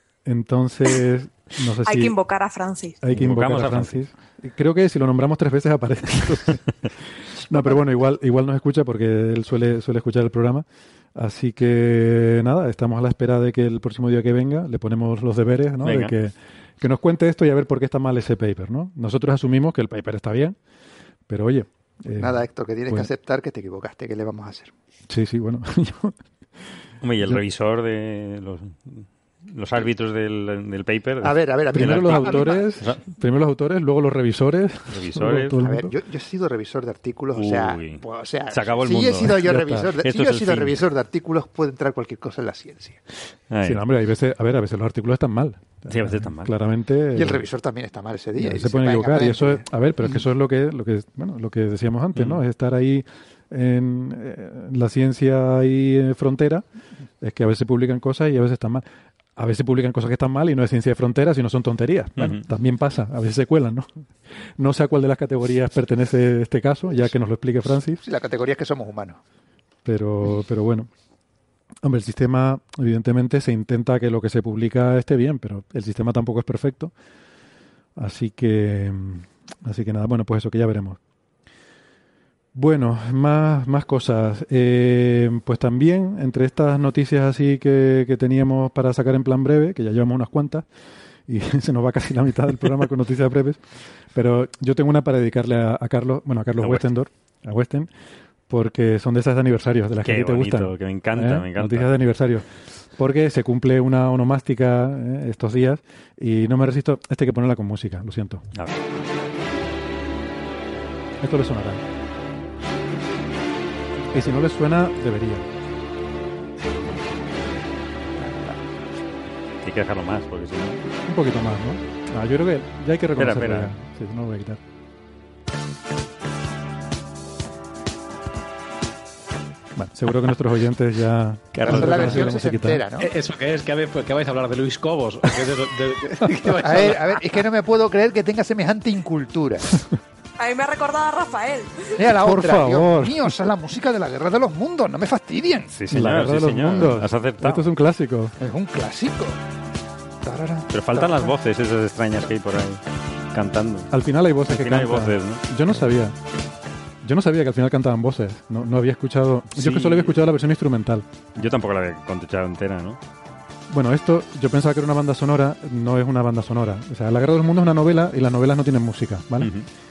Entonces, no sé Hay si que invocar a Francis. hay que invocar Invocamos a a Francis. Creo que si lo nombramos tres veces aparece. no, pero bueno, igual, igual nos escucha porque él suele, suele escuchar el programa. Así que nada, estamos a la espera de que el próximo día que venga le ponemos los deberes, ¿no? De Venga. que, que nos cuente esto y a ver por qué está mal ese paper, ¿no? Nosotros asumimos que el paper está bien, pero oye. eh, Nada, Héctor, que tienes pues- que aceptar que te equivocaste. ¿Qué le vamos a hacer? Sí, sí, bueno. yo- Hombre, y el Yo- revisor de los, los árbitros del, del paper. A ver, a ver, a primero me- los a mí me- autores, primero los autores, luego los revisores. Revisores. A ver, yo, yo he sido revisor de artículos, o sea, Uy. pues, o sea, Se acabó el si mundo, he sido yo revisor, de, si yo he sido fin. revisor de artículos, puede entrar cualquier cosa en la ciencia. Ay, Sí, no, hombre, hay veces, a ver, a veces los artículos están mal. Sí, a veces están mal. Claramente. Y el revisor también está mal ese día. y se pueden venga, equivocar y eso es, vente. a ver, pero es que eso es lo que, lo que, bueno, lo que decíamos antes, ¿no? Es estar ahí en, eh, la ciencia ahí en frontera, es que a veces publican cosas y a veces están mal. A veces publican cosas que están mal y no es ciencia de frontera, sino son tonterías. Bueno, también pasa, a veces se cuelan, ¿no? No sé a cuál de las categorías pertenece este caso, ya que nos lo explique Francis, Sí, la categoría es que somos humanos. pero, pero bueno. Hombre, el sistema, evidentemente, se intenta que lo que se publica esté bien, pero el sistema tampoco es perfecto. Así que, así que nada, bueno, pues eso que ya veremos. Bueno, más, más cosas. Eh, pues también, entre estas noticias así que, que teníamos para sacar en plan breve, que ya llevamos unas cuantas, y se nos va casi la mitad del programa con noticias breves, pero yo tengo una para dedicarle a, a Carlos, bueno, a Carlos A Westendorf, a Westen, porque son de esas de aniversarios, de las que Qué te bonito, gustan. que me encanta, ¿eh? me encanta. Noticias de aniversario. Porque se cumple una onomástica ¿eh? estos días y no me resisto. Este hay que ponerla con música, lo siento. A ver. Esto le sonará. Y si no le suena, debería. Hay que dejarlo más, porque si no. Un poquito más, ¿no? Ah, yo creo que ya hay que Espera, reconocerlo. espera. ya. Sí, no lo voy a quitar. Bueno, seguro que nuestros oyentes ya... Es la no versión la musiquita. sesentera, ¿no? Eh, ¿Eso qué es? ¿Qué, qué vais a hablar de Luis Cobos? ¿O qué de- de- de- qué vais a A ver, a ver, es que no me puedo creer que tenga semejante incultura. A mí me ha recordado a Rafael. Mira la Por otra, favor. Dios mío, esa es la música de la Guerra de los Mundos, no me fastidien. Sí, la señor, guerra sí, de los señor. mundos. Has acertado. Esto es un clásico. Es un clásico. Tarara, Pero faltan las tarara. voces esas extrañas que hay por ahí cantando. Al final hay voces Al que final hay cantan. voces, ¿no? Yo no sabía. Yo no sabía que al final cantaban voces. No, no había escuchado... Yo es Sí. que solo había escuchado la versión instrumental. Yo tampoco la había contestado entera, ¿no? Bueno, esto yo pensaba que era una banda sonora, no es una banda sonora. O sea, La Guerra de los Mundos es una novela y las novelas no tienen música, ¿vale? Ujú.